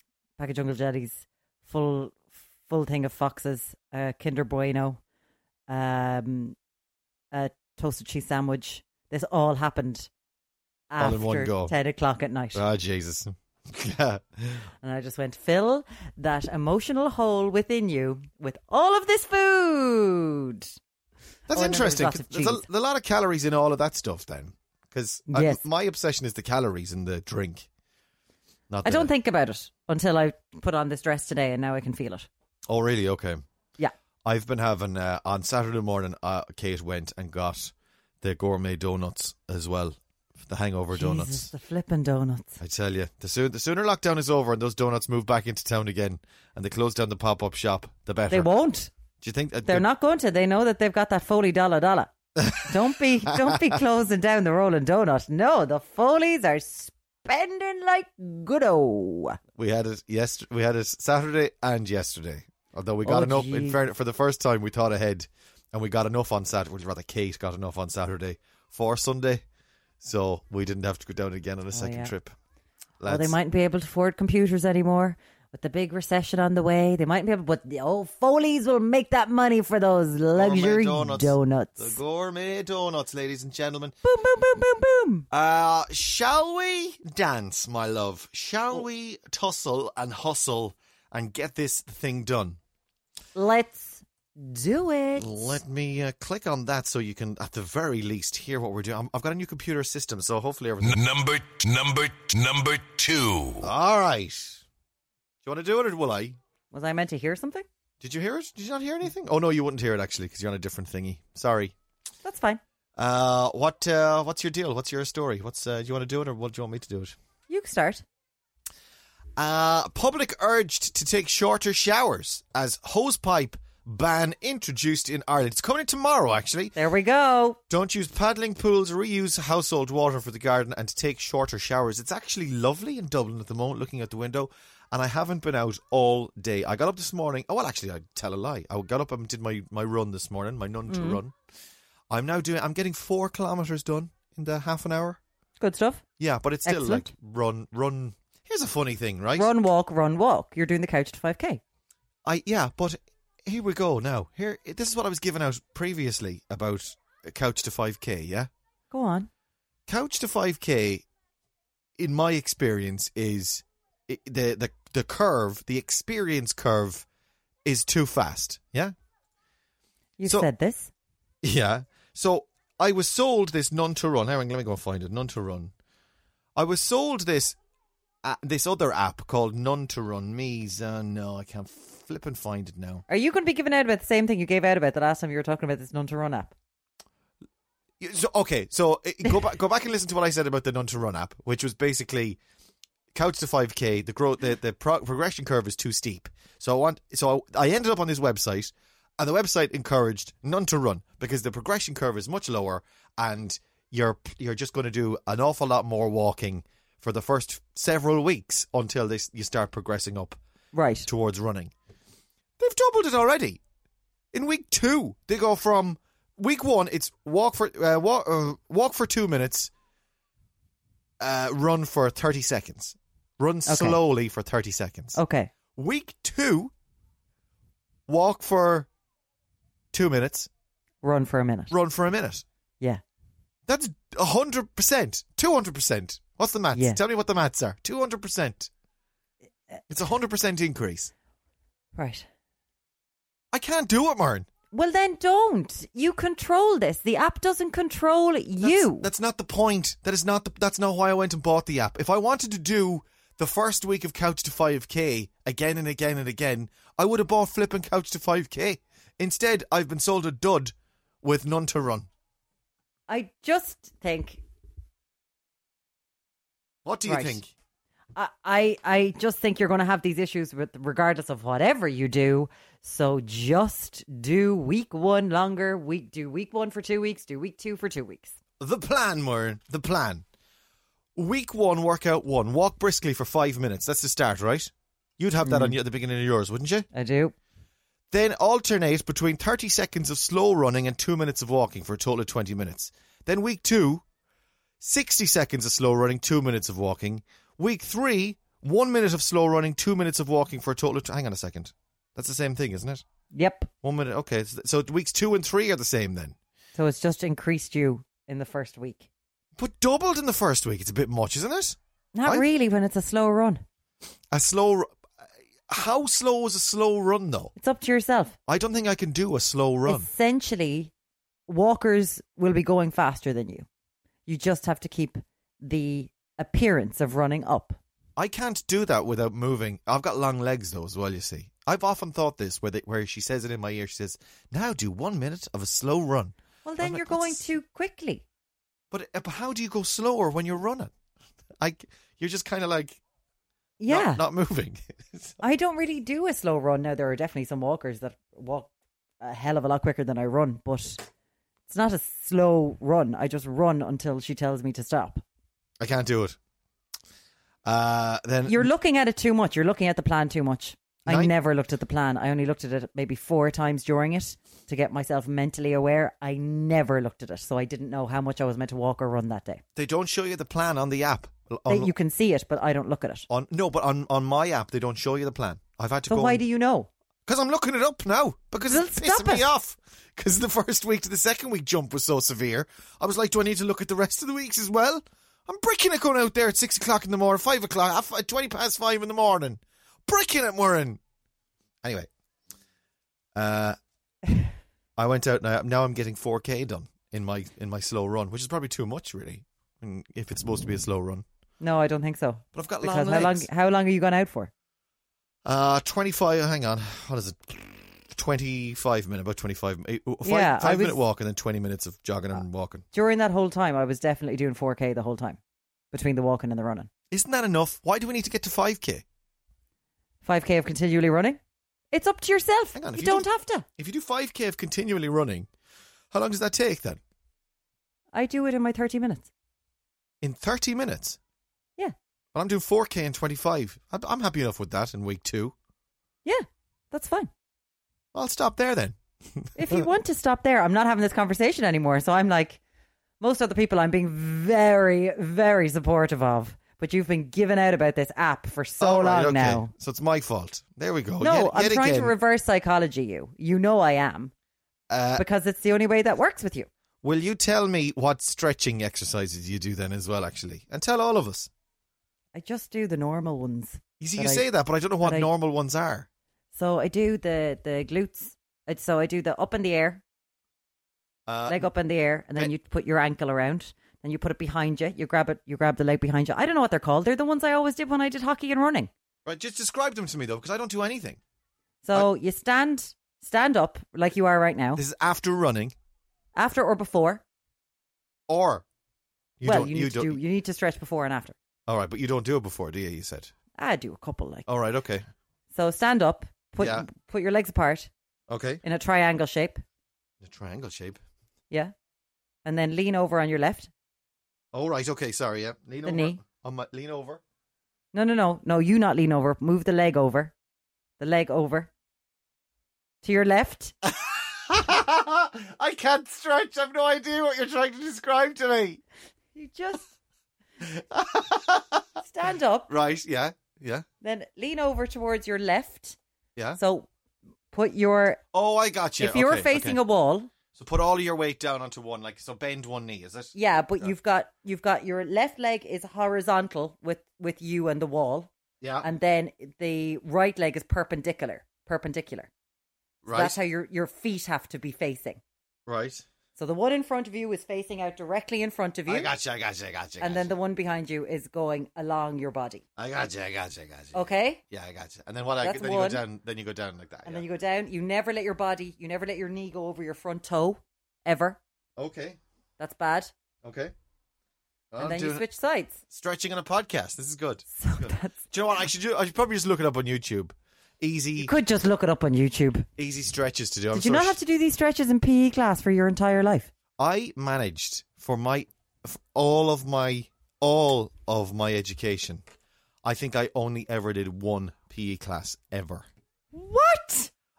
pack of jungle jetties, full full thing of foxes, uh, Kinder Bueno, um, a toasted cheese sandwich, This all happened All after in one go. 10 o'clock at night. Ah, Jesus. And I just went, fill that emotional hole within you with all of this food. That's Oh, and then there's interesting. lots 'cause of There's a, cheese. there's a lot of calories in all of that stuff then. Because Yes. my obsession is the calories in the drink. Not I the- don't think about it until I put on this dress today and now I can feel it. Oh, really? Okay. Yeah. I've been having uh, on Saturday morning. Uh, Kate went and got the gourmet donuts as well, the hangover Jesus, donuts. the flipping donuts. I tell you, the, soo- the sooner lockdown is over and those donuts move back into town again, and they close down the pop up shop, the better. They won't. Do you think that They're not going to. They know that they've got that Foley dollar dollar. don't be don't be closing down the rolling donut. No, the Foleys are spending like good o. We had it yes, we had it Saturday and yesterday. Although we got Oh, enough in gee. fairness, for the first time, we thought ahead, and we got enough on Saturday. Well, rather, Kate got enough on Saturday for Sunday, so we didn't have to go down again on a second Oh, yeah. trip. Well, they Lads. mightn't be able to afford computers anymore. With the big recession on the way, they mightn't be able. But the old Foleys will make that money for those luxury donuts. donuts. The gourmet donuts, ladies and gentlemen. boom, boom, boom, boom, boom. Uh, shall we dance, my love? Shall we tussle and hustle and get this thing done? Let's do it. Let me uh, click on that so you can, at the very least, hear what we're doing. I'm, I've got a new computer system, so hopefully everything. Number number number two. All right. Do you want to do it, or will I? Was I meant to hear something? Did you hear it? Did you not hear anything? Oh no, you wouldn't hear it actually because you're on a different thingy. Sorry. That's fine. Uh, what? Uh, what's your deal? What's your story? What's? Uh, do you want to do it, or what, do you want me to do it? You start. Uh, public urged to take shorter showers as hosepipe ban introduced in Ireland. It's coming in tomorrow, actually. There we go. Don't use paddling pools, reuse household water for the garden, and take shorter showers. It's actually lovely in Dublin at the moment, looking out the window, and I haven't been out all day. I got up this morning. Oh, well, actually, I tell a lie. I got up and did my, my run this morning, my none to run. I'm now doing, I'm getting four kilometres done in the half an hour. Good stuff. Yeah, but it's still Excellent. like run, run. Here's a funny thing, right? Run, walk, run, walk. You're doing the couch to 5K. I yeah, but here we go now. Here, this is what I was giving out previously about couch to five k. Yeah, Go on. couch to five k, in my experience, is i the the the curve, the experience curve, is too fast. Yeah, You So- said this. yeah. So I was sold this none to run. Hang on, let me go and find it. None to run. I was sold this uh, this other app called None to Run. Me's uh, no, I can't flip and find it now. Are you going to be giving out about the same thing you gave out about the last time you were talking about this none to run app? Yeah, So, okay, so uh, go back, go back and listen to what I said about the None to Run app, which was basically couch to five k. The growth, the the pro- progression curve is too steep. So I want, so I, I ended up on this website, and the website encouraged none to run because the progression curve is much lower, and you're you're just going to do an awful lot more walking for the first several weeks until they, s- you start progressing up Right. towards running. They've doubled it already. In week two, they go from week one. It's walk for uh, walk, uh, walk for two minutes, uh, run for thirty seconds, run slowly for thirty seconds. Okay. Week two, walk for two minutes, Run for a minute. run for a minute. Yeah. That's hundred percent, two hundred percent. What's the maths? Yeah. Tell me what the maths are. Two hundred percent. It's a hundred percent increase. Right. I can't do it, Martin. Well, then don't. You control this. The app doesn't control That's- you. That's, not the point. That is not the, that's not why I went and bought the app. If I wanted to do the first week of Couch to 5K again and again and again, I would have bought flipping Couch to 5K. Instead, I've been sold a dud with none to run. I just think What do you Right. think? I, I I just think you're going to have these issues with regardless of whatever you do. So just do week one longer. Week do week one for two weeks. Do week two for two weeks. The plan, Myrn. The plan. Week one, workout one. Walk briskly for five minutes. That's the start, right? You'd have Mm. that on you at the beginning of yours, wouldn't you? I do. Then alternate between 30 seconds of slow running and 2 minutes of walking for a total of 20 minutes. Then week 2, 60 seconds of slow running, 2 minutes of walking. Week 3, 1 minute of slow running, 2 minutes of walking for a total of. Hang on a second. That's the same thing, isn't it? Yep. 1 minute. Okay. So so weeks 2 and 3 are the same then. So it's just increased you in the first week. But doubled in the first week. It's a bit much, isn't it? Not I- really when it's a slow run. A slow. ru- uh, How slow is a slow run, though? It's up to yourself. I don't think I can do a slow run. Essentially, walkers will be going faster than you. You just have to keep the appearance of running up. I can't do that without moving. I've got long legs though, as well. You see, I've often thought this, where they, where she says it in my ear. She says, "Now do one minute of a slow run." Well, I'm then like, you're going "What's-" too quickly. But, uh, but how do you go slower when you're running? Like you're just kind of like Yeah. not, not moving. I don't really do a slow run. Now, there are definitely some walkers that walk a hell of a lot quicker than I run, but it's not a slow run. I just run until she tells me to stop. I can't do it. Uh, then You're looking at it too much. You're looking at the plan too much. I Nine- never looked at the plan. I only looked at it maybe four times during it to get myself mentally aware. I never looked at it, so I didn't know how much I was meant to walk or run that day. they don't show you the plan on the app. On, That you can see it, but I don't look at it. on no, but on, on my app they don't show you the plan. I've had to So go why do you know? because I'm looking it up now because Well, it's stop pissing me it. off. Because the first week to the second week jump was so severe, I was like, do I need to look at the rest of the weeks as well? I'm bricking it going out there at six o'clock in the morning, five o'clock, half- at twenty past five in the morning, bricking it, we're in. Anyway, uh, I went out now. Now I'm getting 4K done in my in my slow run, which is probably too much, really, mm, if it's supposed to be a slow run. No, I don't think so. But I've got Because long how long? legs. How long are you gone out for? Uh, 25, hang on, what is it? 25 minute, about 25, eh, oh, five, Yeah, I five was- Uh. minute walk and then 20 minutes of jogging and walking. during that whole time, I was definitely doing 4K the whole time between the walking and the running. Isn't that enough? Why do we need to get to 5k? 5K of continually running. It's up to yourself. Hang on, if you, you don't didn't- have to. If you do 5k of continually running, how long does that take then? I do it in my 30 minutes. In 30 minutes? Yeah. Well, I'm doing 4k in 25. I'm- I'm happy enough with that in week two. Yeah. That's fine. I'll stop there then. If you want to stop there, I'm not having this conversation anymore. So I'm like, most other people I'm being very, very supportive of. But you've been giving out about this app for so All long right, okay. now. So it's my fault. There we go. no, Yet- I'm yet trying again, to reverse psychology you. You know I am uh, because it's the only way that works with you. Will you tell me what stretching exercises you do then as well, actually? And tell all of us. I just do the normal ones. You see, that you I- say that, but I don't know what that I- normal ones are. So I do the the glutes. I- So I do the up in the air, Uh, leg up in the air, and then I- you put your ankle around. Then you put it behind you. You grab it. You grab the leg behind you. I don't know what they're called. They're the ones I always did when I did hockey and running. Right, just describe them to me though, because I don't do anything. So you stand stand up like you are right now, This is after running, after or before. or you well, don't. you need to don't. do, you need to stretch before and after. all right, but you don't do it before, do you? You said. I do a couple like All right, okay, so. Stand up. Put Oh. Yeah. put your legs apart okay. in a triangle shape. The triangle shape. Yeah, and then lean over on your left. All right, okay. Sorry, yeah. Lean The over. knee. On my, lean over. No, no, no, no. You not lean over. Move the leg over, the leg over to your left. I can't stretch. I've no idea what you're trying to describe to me. You just stand up, Right, yeah, yeah, then lean over towards your left. yeah. So put your Oh, I got you. if you're Okay, facing okay. a wall, so put all of your weight down onto one, like so. Bend one knee, is it? yeah. But Yeah. you've got you've got your left leg is horizontal with with you and the wall, Yeah, and then the right leg is perpendicular. Perpendicular. So right, That's how your your feet have to be facing. right. So the one in front of you is facing out directly in front of you. I got you. I got you. I got you. I and got then the you. one behind you is going along your body. I got you. I got you. I got you. Okay? Yeah, I got you. And then what? I, Oh. That's then you go one. down. Then you go down like that. And then you go down. You never let your body, you never let your knee go over your front toe, ever. go. Okay. That's bad. Okay. I'm and then you doing- switch sides. Stretching on a podcast. This is good. So that's. Do you know what? I should. Do, I should probably just look it up on YouTube. You Easy, could just look it up on YouTube. easy stretches to do. I'm Did you so not sh- have to do these stretches in PE class for your entire life? I managed for my for all of my all of my education. I think I only ever did one PE class ever. What?